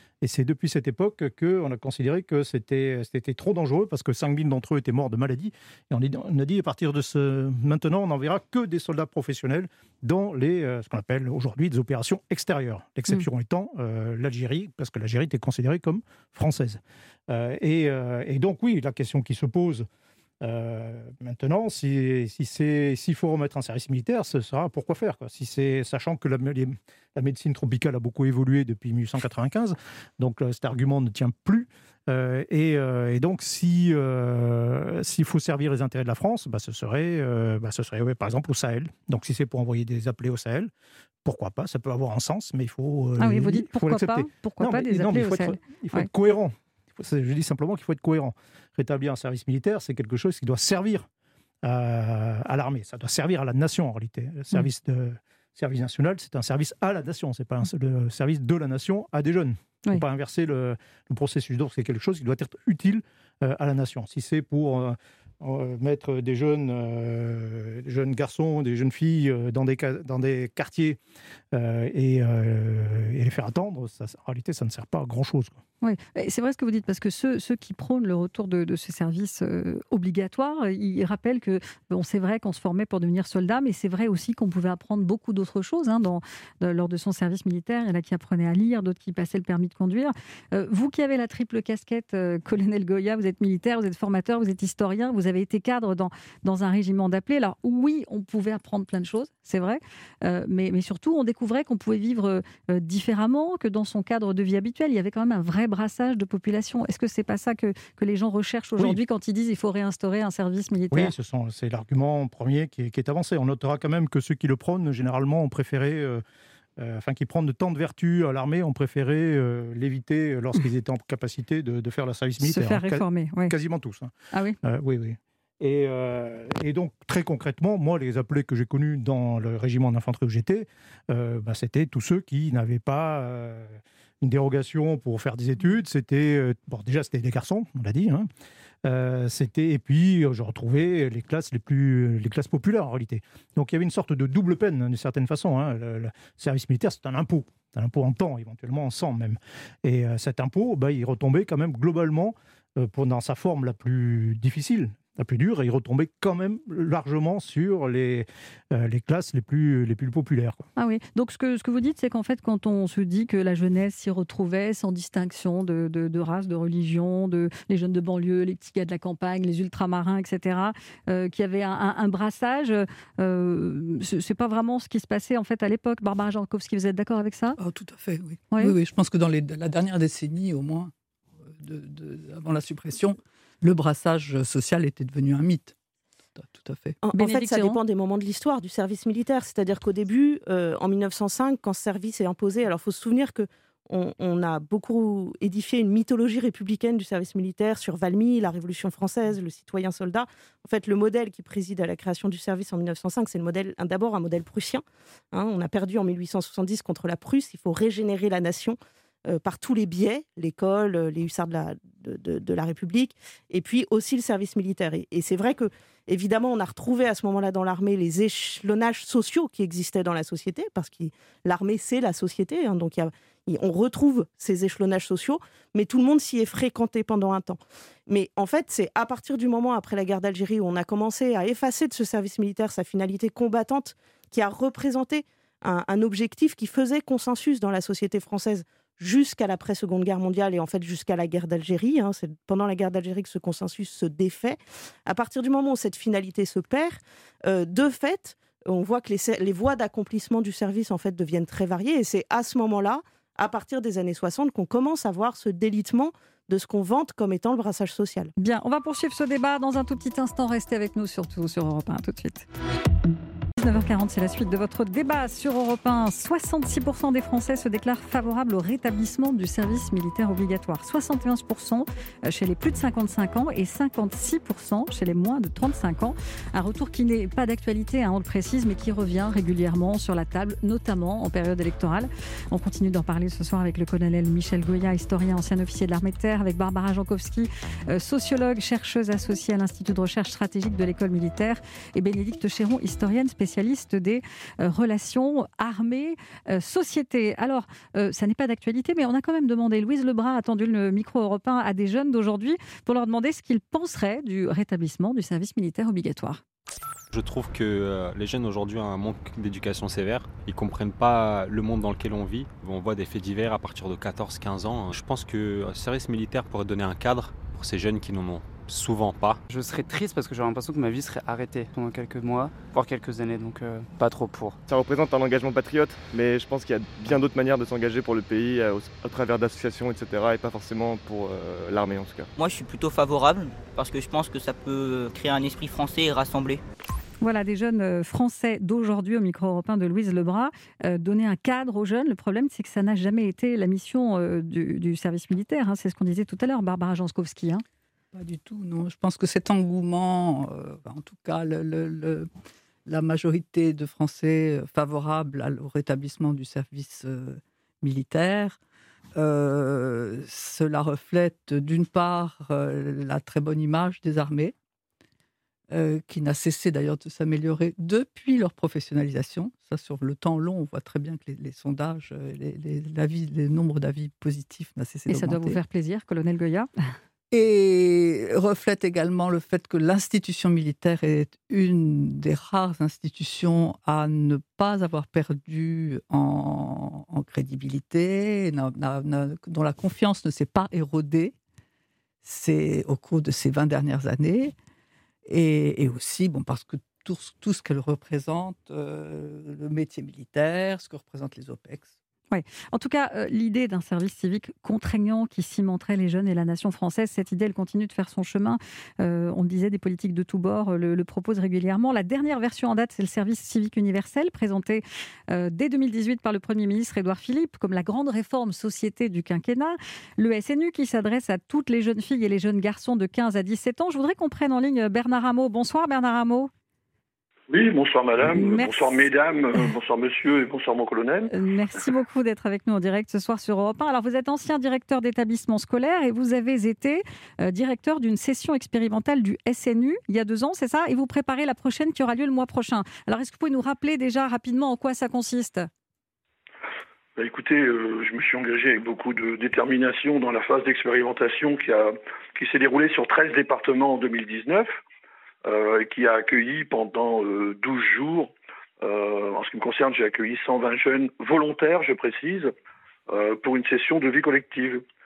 Et c'est depuis cette époque qu'on a considéré que c'était trop dangereux parce que 5000 d'entre eux étaient morts de maladie. Et on, a dit à partir de ce maintenant, on n'enverra que des soldats professionnels dans les, euh, ce qu'on appelle aujourd'hui des opérations extérieures. L'exception étant euh, l'Algérie, parce que l'Algérie était considérée comme française. Euh, et, euh, et donc oui, la question qui se pose euh, maintenant, si, si c'est- s'il faut remettre un service militaire, ce sera pourquoi faire. Quoi. Si c'est, sachant que la, les- la médecine tropicale a beaucoup évolué depuis 1895, donc euh, cet argument ne tient plus. Euh, et, euh, et donc, si, euh, s'il faut servir les intérêts de la France, bah, ce serait, bah, ce serait ouais, par exemple au Sahel. Donc, si c'est pour envoyer des appelés au Sahel, pourquoi pas Ça peut avoir un sens, mais il faut. Ah oui, vous dites pourquoi pas. Pourquoi Non, pas mais- des non, appelés il au faut être, Sahel il faut Ouais. être cohérent. Je dis simplement qu'il faut être cohérent. Rétablir un service militaire, c'est quelque chose qui doit servir à, à l'armée. Ça doit servir à la nation en réalité. Le service, de, service national, c'est un service à la nation. C'est pas un, le service de la nation à des jeunes. Il ne Oui. pas inverser le, le processus. Donc c'est quelque chose qui doit être utile euh, à la nation. Si c'est pour euh, euh, mettre des jeunes, euh, garçons, des jeunes filles euh, dans, des, dans des quartiers euh, et, euh, et les faire attendre, en réalité, ça ne sert pas à grand-chose. Oui, c'est vrai ce que vous dites, parce que ceux, qui prônent le retour de, de ce service euh, obligatoire, euh, ils rappellent que c'est vrai qu'on se formait pour devenir soldat, mais c'est vrai aussi qu'on pouvait apprendre beaucoup d'autres choses hein, lors de son service militaire. Il y en a qui apprenaient à lire, d'autres qui passaient le permis de conduire. Euh, vous qui avez la triple casquette, euh, colonel Goya, vous êtes militaire, vous êtes formateur, vous êtes historien, vous avez été cadre dans, un régiment d'appelés. Alors oui, on pouvait apprendre plein de choses, c'est vrai, euh, mais, surtout on découvrait qu'on pouvait vivre euh, différemment que dans son cadre de vie habituel? Il y avait quand même un vrai brassage de population. Est-ce que c'est pas ça que, que les gens recherchent aujourd'hui quand ils disent il faut réinstaurer un service militaire? Oui, ce c'est l'argument premier qui est, qui est avancé. On notera quand même que ceux qui le prônent, généralement, ont préféré, euh, euh, enfin, qui prennent tant de vertus à l'armée, ont préféré euh, l'éviter lorsqu'ils étaient en capacité de, de faire le service Se militaire. faire Ca- réformer, ouais. Quasiment tous. hein. Ah oui? Euh, oui, oui. Et, euh, et donc, très concrètement, moi, les appelés que j'ai connus dans le régiment d'infanterie où j'étais, euh, bah, c'était tous ceux qui n'avaient pas euh, une dérogation pour faire des études. C'était, déjà, c'était des garçons, on l'a dit. hein. C'était et puis je retrouvais les classes les plus les classes populaires en réalité. Donc il y avait une sorte de double peine d'une certaine façon. hein. Le, service militaire c'est un impôt, c'est un impôt en temps éventuellement en sang même. Et cet impôt, bah, il retombait quand même globalement euh, pour, dans sa forme la plus difficile, la plus dure, et il retombait quand même largement sur les, euh, les classes les plus, les plus populaires. quoi. Ah oui. Donc ce que, ce que vous dites, c'est qu'en fait, quand on se dit que la jeunesse s'y retrouvait sans distinction de, de, de race, de religion, de les jeunes de banlieue, les petits gars de la campagne, les ultramarins, etc., euh, qu'il y avait un, un- un brassage, euh, ce- c'est pas vraiment ce qui se passait en fait à l'époque. Barbara Jankowski, vous êtes d'accord avec ça? Oh, tout à fait, oui. Oui. Oui, oui, je pense que dans les- la dernière décennie, au moins, euh, de- de- avant la suppression, le brassage social était devenu un mythe. Tout à, fait. En, en fait, ça dépend des moments de l'histoire du service militaire. C'est-à-dire qu'au début, euh, en 1905, quand ce service est imposé, alors il faut se souvenir que on, on a beaucoup édifié une mythologie républicaine du service militaire sur Valmy, la Révolution française, le citoyen soldat. En fait, le modèle qui préside à la création du service en 1905, c'est le modèle, d'abord un modèle prussien. hein. on a perdu en 1870 contre la Prusse. Il faut régénérer la nation euh, par tous les biais, l'école, euh, les hussards de la, République, et puis aussi le service militaire. Et, c'est vrai que, évidemment, on a retrouvé à ce moment-là dans l'armée les échelonnages sociaux qui existaient dans la société, parce que l'armée, c'est la société. hein. donc, on retrouve ces échelonnages sociaux, mais tout le monde s'y est fréquenté pendant un temps. Mais en fait, c'est à partir du moment après la guerre d'Algérie où on a commencé à effacer de ce service militaire sa finalité combattante, qui a représenté un objectif qui faisait consensus dans la société française jusqu'à l'après-seconde guerre mondiale et en fait jusqu'à la guerre d'Algérie. hein. c'est pendant la guerre d'Algérie que ce consensus se défait. À partir du moment où cette finalité se perd, euh, de fait, on voit que les, les voies d'accomplissement du service en fait deviennent très variées et c'est à ce moment-là, à partir des années 60, qu'on commence à voir ce délitement de ce qu'on vante comme étant le brassage social. Bien, on va poursuivre ce débat dans un tout petit instant. Restez avec nous surtout sur Europe 1 tout de suite. 19h40, c'est la suite de votre débat sur Europe 1. 66% des Français se déclarent favorables au rétablissement du service militaire obligatoire. 71% chez les plus de 55 ans et 56% chez les moins de 35 ans. Un retour qui n'est pas d'actualité, hein, on le précise, mais qui revient régulièrement sur la table, notamment en période électorale. On continue d'en parler ce soir avec le colonel Michel Goya, historien, ancien officier de l'armée de terre, avec Barbara Jankowski, euh, sociologue, chercheuse associée à l'Institut de recherche stratégique de l'école militaire, et Bénédicte Chéron, historienne spécialiste des euh, relations armée-société. Alors, euh, ça n'est pas d'actualité, mais on a quand même demandé, Louise Lebras a tendu le micro européen à des jeunes d'aujourd'hui pour leur demander ce qu'ils penseraient du rétablissement du service militaire obligatoire. Je trouve que euh, les jeunes aujourd'hui ont un manque d'éducation sévère. Ils comprennent pas le monde dans lequel on vit. On voit des faits divers à partir de 14-15 ans. Je pense que le service militaire pourrait donner un cadre pour ces jeunes qui n'en ont souvent pas. Je serais triste parce que j'aurais l'impression que ma vie serait arrêtée pendant quelques mois, voire quelques années, donc euh, pas trop pour. Ça représente un engagement patriote, mais je pense qu'il y a bien d'autres manières de s'engager pour le pays, à, à travers d'associations, etc., et pas forcément pour euh, l'armée en tout cas. Moi je suis plutôt favorable, parce que je pense que ça peut créer un esprit français et rassembler. Voilà, des jeunes euh, français d'aujourd'hui au micro européen de Louise Lebras, euh, donner un cadre aux jeunes. Le problème, c'est que ça n'a jamais été la mission euh, du, du, service militaire. Hein. C'est ce qu'on disait tout à l'heure, Barbara Janskowski. Hein. Pas du tout, non. Je pense que cet engouement, en tout cas, le, le, la majorité de Français favorables au rétablissement du service militaire, cela reflète d'une part la très bonne image des armées, euh, qui n'a cessé d'ailleurs de s'améliorer depuis leur professionnalisation. Ça, sur le temps long, on voit très bien que les, les sondages, les, les, les nombres d'avis positifs n'a cessé d'augmenter. Et ça doit vous faire plaisir, colonel Goya? Et reflète également le fait que l'institution militaire est une des rares institutions à ne pas avoir perdu en, crédibilité, dont la confiance ne s'est pas érodée. Au cours de ces 20 dernières années. Et, aussi, bon, parce que tout, tout ce qu'elle représente, euh, le métier militaire, ce que représentent les OPEX, En tout cas, euh, l'idée d'un service civique contraignant qui cimenterait les jeunes et la nation française, cette idée, elle continue de faire son chemin. Euh, on le disait, des politiques de tous bords le, le, proposent régulièrement. La dernière version en date, c'est le service civique universel, présenté euh, dès 2018 par le Premier ministre Édouard Philippe comme la grande réforme société du quinquennat. Le SNU qui s'adresse à toutes les jeunes filles et les jeunes garçons de 15 à 17 ans. Je voudrais qu'on prenne en ligne Bernard Rameau. Bonsoir Bernard Rameau. Oui, bonsoir madame, Merci. bonsoir mesdames, euh, bonsoir monsieur et bonsoir mon colonel. Euh, merci beaucoup d'être avec nous en direct ce soir sur Europe 1. Alors vous êtes ancien directeur d'établissement scolaire et vous avez été euh, directeur d'une session expérimentale du SNU il y a deux ans, c'est ça? Et vous préparez la prochaine qui aura lieu le mois prochain. Alors est-ce que vous pouvez nous rappeler déjà rapidement en quoi ça consiste? Bah, Écoutez, euh, je me suis engagé avec beaucoup de détermination dans la phase d'expérimentation qui, a, qui s'est déroulée sur 13 départements en 2019 euh, qui a accueilli pendant euh, 12 jours. Euh, en ce qui me concerne, j'ai accueilli 120 jeunes volontaires, je précise, euh, pour une session de vie collective.